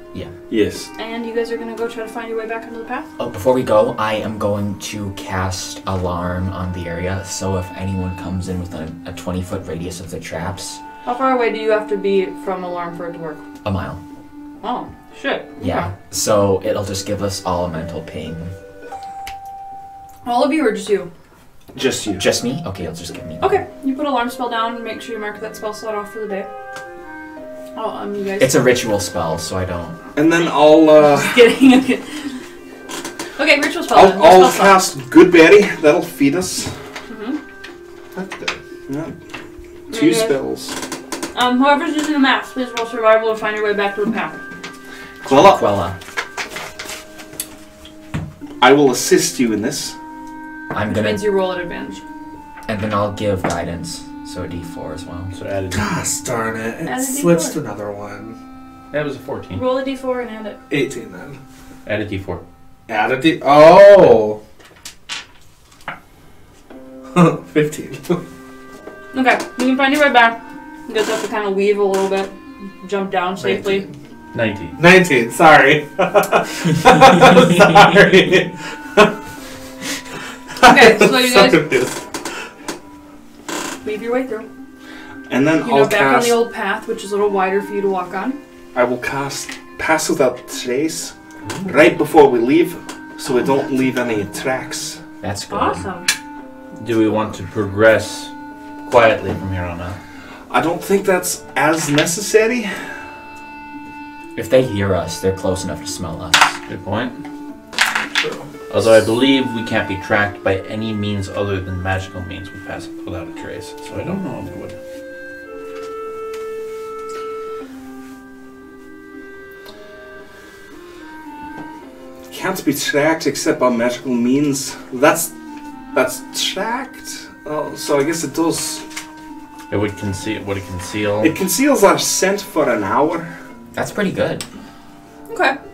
Yeah. Yes. And you guys are gonna go try to find your way back onto the path. Oh, before we go, I am going to cast alarm on the area. So if anyone comes in within a 20 foot radius of the traps, How far away do you have to be from alarm for it to work? a mile. Oh, shit. Yeah. So it'll just give us all a mental ping. All of you or just you? Just you. Just me? Okay, it'll just give me. Okay, you put alarm spell down and make sure you mark that spell slot off for the day. Oh, um, you guys. It's a ritual spell, so I don't. And then I'll uh, Just kidding. okay. Okay, ritual spell. then. I'll, Your I'll spell slot. cast Goodberry. That'll feed us. Mhm. That's good. Yeah. Very Two spells. Um, whoever's using the maps, please roll survival to find your way back to the path. Quella, Quella, I will assist you in this. I'm Which gonna, means you roll at advantage. and then I'll give guidance. So a D4 as well. So added. Gosh darn it. It Add a switched D4. to another one. That was a 14. Roll a d4 and add it. 18 then. Add a d4. Add a D. Oh! 15. Okay, you can find your way back. You just have to kind of weave a little bit, jump down safely. 19. 19, sorry. sorry. Okay, so you so guys confused. weave your way through. And then You I'll know, back on cast. the old path, which is a little wider for you to walk on. I will cast Pass Without Trace right before we leave, so we don't leave any tracks. That's good. Awesome. Do we want to progress quietly from here on out? I don't think that's as necessary. If they hear us, they're close enough to smell us. Good point. True. Although I believe we can't be tracked by any means other than magical means we pass without a trace. So I don't know if it would. Can't be tracked except by magical means. That's that's tracked. Oh, so I guess it does. It would conceal. Would it conceal? It conceals our scent for an hour. That's pretty good.